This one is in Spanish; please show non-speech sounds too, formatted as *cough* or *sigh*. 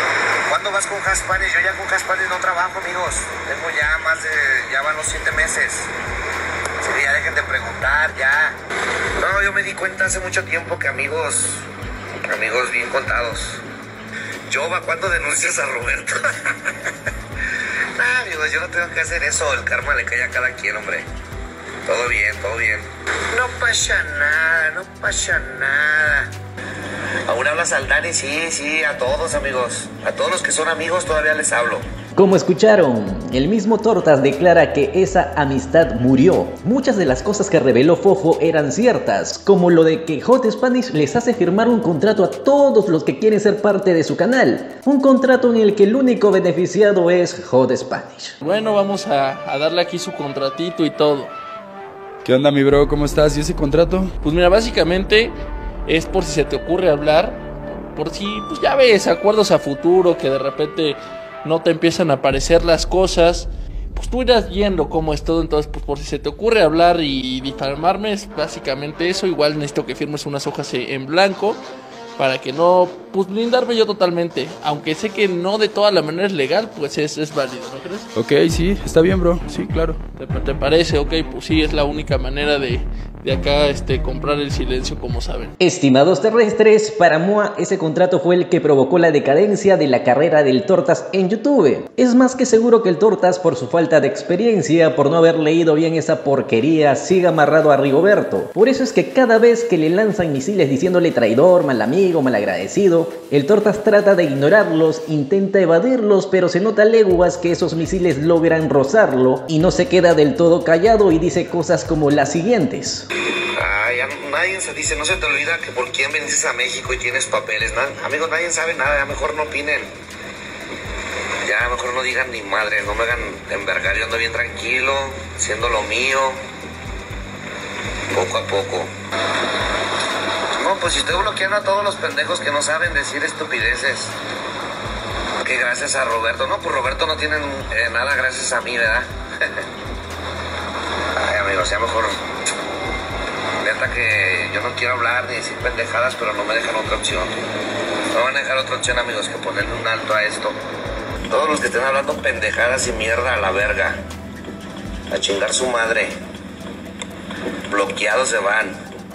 ¿Cuándo vas con Hot Spanish? Yo ya con Hot Spanish no trabajo, amigos. Tengo ya más de, ya van los siete meses. Así ya dejen de preguntar, ya. No, yo me di cuenta hace mucho tiempo que amigos, amigos bien contados. Jova, ¿cuándo denuncias a Roberto? *laughs* nah, amigos, yo no tengo que hacer eso. El karma le cae a cada quien, hombre. Todo bien, todo bien. No pasa nada, no pasa nada. ¿Aún hablas al Dani? Sí, sí, a todos, amigos. A todos los que son amigos todavía les hablo. Como escucharon, el mismo Tortas declara que esa amistad murió. Muchas de las cosas que reveló Fofo eran ciertas, como lo de que Hot Spanish les hace firmar un contrato a todos los que quieren ser parte de su canal. Un contrato en el que el único beneficiado es Hot Spanish. Bueno, vamos a, a darle aquí su contratito y todo. ¿Qué onda, mi bro? ¿Cómo estás? ¿Y ese contrato? Pues mira, básicamente es por si se te ocurre hablar, por si, pues ya ves, acuerdos a futuro que de repente no te empiezan a aparecer las cosas, pues tú irás viendo cómo es todo, entonces pues por si se te ocurre hablar y difamarme es básicamente eso, igual necesito que firmes unas hojas en blanco para que no, pues blindarme yo totalmente, aunque sé que no de toda la manera es legal, pues es, es válido, ¿no crees? Ok, sí, está bien, bro, sí, claro. ¿Te, te parece? Ok, pues sí, es la única manera de, de acá este, comprar el silencio, como saben. Estimados terrestres, para Moa ese contrato fue el que provocó la decadencia de la carrera del Tortas en YouTube. Es más que seguro que el Tortas, por su falta de experiencia, por no haber leído bien esa porquería, siga amarrado a Rigoberto. Por eso es que cada vez que le lanzan misiles diciéndole traidor, mal amigo, mal agradecido, el Tortas trata de ignorarlos, intenta evadirlos, pero se nota leguas que esos misiles logran rozarlo y no se queda del todo callado y dice cosas como las siguientes. Ay, nadie se dice, no se te olvida que por quién viniste a México y tienes papeles. Na- amigos, nadie sabe nada, ya mejor no opinen. Ya mejor no digan ni madre, no me hagan envergar, yo ando bien tranquilo, haciendo lo mío, poco a poco. No, pues si estoy bloqueando a todos los pendejos que no saben decir estupideces. Que gracias a Roberto, no, pues Roberto no tiene eh, nada gracias a mí, ¿verdad? *laughs* Ay, amigos, ya mejor Que yo no quiero hablar ni decir pendejadas, pero no me dejan otra opción. No van a dejar otra opción, amigos, que ponerle un alto a esto. Todos los que estén hablando pendejadas y mierda a la verga. A chingar su madre. Bloqueados se van.